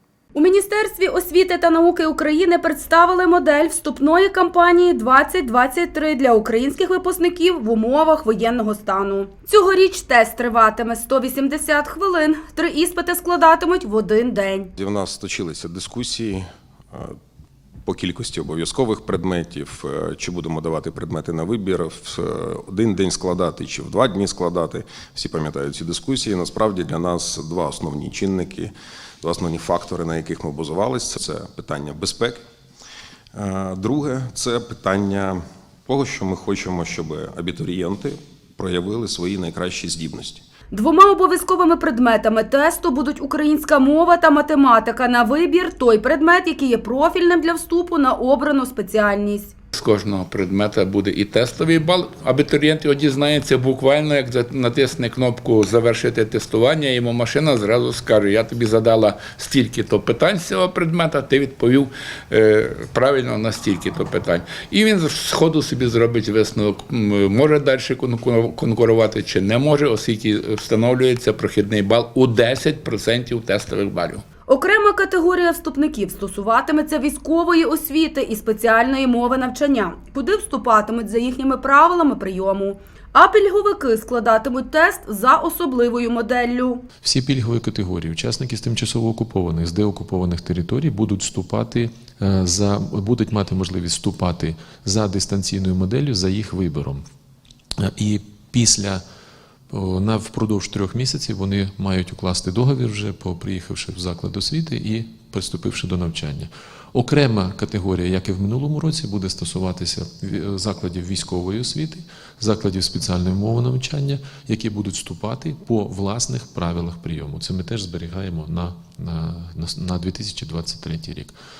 У Міністерстві освіти та науки України представили модель вступної кампанії 2023 для українських випускників в умовах воєнного стану. Цьогоріч тест триватиме 180 хвилин. Три іспити складатимуть в один день. У нас точилися дискусії по кількості обов'язкових предметів, е, чи будемо давати предмети на вибір, в е, один день складати чи в два дні складати. Всі пам'ятають ці дискусії. Насправді для нас два основні чинники, два основні фактори, на яких ми базувалися. Це питання безпеки. Е, Друге це питання того, що ми хочемо, щоб абітурієнти проявили свої найкращі здібності. Двома обов'язковими предметами тесту будуть українська мова та математика на вибір той предмет, який є профільним для вступу на обрану спеціальність. З кожного предмета буде і тестовий бал. Абітурієнт його буквально, як натисне кнопку Завершити тестування, йому машина зразу скаже: Я тобі задала стільки-то питань з цього предмета, ти відповів е, правильно на стільки-то питань. І він з сходу собі зробить висновок, може далі конкурувати чи не може, оскільки встановлюється прохідний бал у 10% тестових балів. Окрема категорія вступників стосуватиметься військової освіти і спеціальної мови навчання, куди вступатимуть за їхніми правилами прийому. А пільговики складатимуть тест за особливою моделлю. Всі пільгові категорії, учасники з тимчасово окупованих, з деокупованих територій будуть вступати е, за будуть мати можливість вступати за дистанційною моделлю за їх вибором. Е, І після на впродовж трьох місяців вони мають укласти договір вже по приїхавши в заклад освіти і приступивши до навчання. Окрема категорія, як і в минулому році, буде стосуватися закладів військової освіти, закладів спеціальної мови навчання, які будуть вступати по власних правилах прийому. Це ми теж зберігаємо на, на, на 2023 рік.